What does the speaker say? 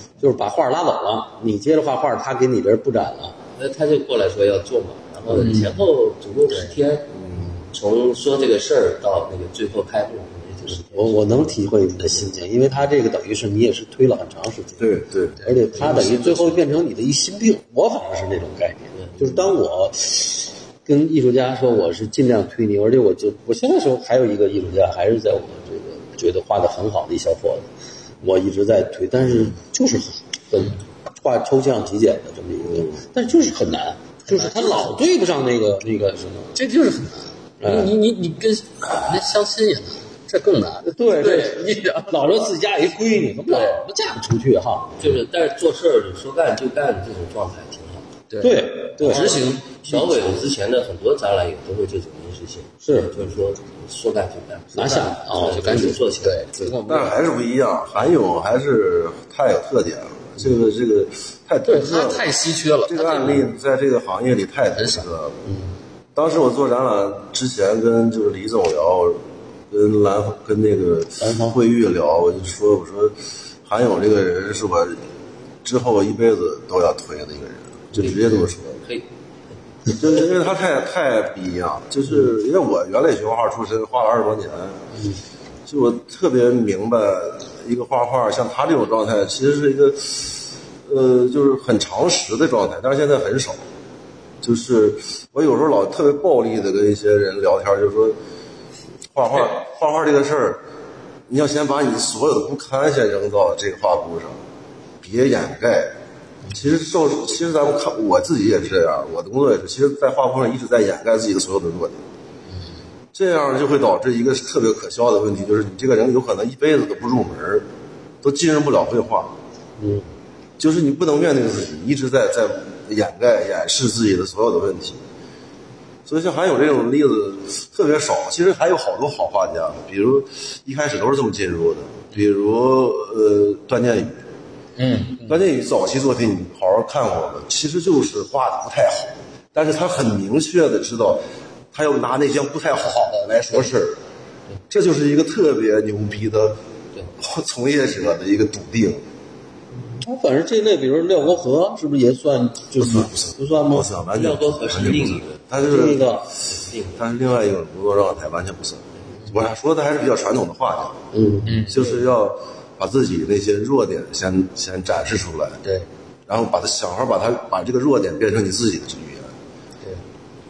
就是把画儿拉走了，你接着画画儿，他给你这儿布展了。那他就过来说要做嘛，然后前后总共十天，嗯，从说这个事儿到那个最后开幕，也就十天。我我能体会你的心情，因为他这个等于是你也是推了很长时间，对对，而且他等于最后变成你的一心病。我反正是那种概念，就是当我跟艺术家说我是尽量推你，而且我就我现在时候还有一个艺术家，还是在我这个觉得画的很好的一小伙子，我一直在推，但是就是很画抽象极简的这么一个，但就是很难，就是他老对不上那个那个什么。这就是很难。你你你跟那相亲也难，这更难。对对，你想老说自己家有一闺女，怎么老么嫁不出去哈？就是，但是做事儿说干就干这种状态挺好。对对，执行小伟之前的很多展览也都会这种临时性，是就是说说干就干，拿下哦哦，就赶紧做起来。对，但是还是不一样，韩勇还是太有特点了，这个这个太独对特他了。太稀缺了，啊嗯这个案例在这个行业里太独特了。嗯，当时我做展览之前，跟就是李总聊，跟兰跟那个兰芳慧玉聊，我就说我说韩勇这个人是我之后一辈子都要推的一个人，就直接这么说。可以，就是因为他太太不一样，就是因为我原来也学画画出身，画了二十多年，就我特别明白，一个画画像他这种状态，其实是一个，呃，就是很常识的状态，但是现在很少。就是我有时候老特别暴力的跟一些人聊天，就是说，画画画画这个事儿，你要先把你所有的不堪先扔到这个画布上，别掩盖。其实受，其实咱们看我自己也是这样，我的工作也是，其实，在画布上一直在掩盖自己的所有的弱点，这样就会导致一个特别可笑的问题，就是你这个人有可能一辈子都不入门儿，都进入不了绘画。嗯，就是你不能面对自己，一直在在掩盖、掩饰自己的所有的问题。所以像韩勇这种例子特别少，其实还有好多好画家，比如一开始都是这么进入的，比如呃段建宇，嗯，段建宇早期作品你好好看过吗？其实就是画的不太好，但是他很明确的知道，他要拿那些不太好的来说事儿，这就是一个特别牛逼的 从业者的一个笃定。他反正这类，比如廖国和，是不是也算？就是不算吗我？操，完全廖不算哥和是完全不另算一个，他就是另一个，另一他是另外一种工作状态，完全不算。我俩说的还是比较传统的画家，嗯嗯就是要把自己那些弱点先先展示出来，对，然后把它想法把它把这个弱点变成你自己的语言，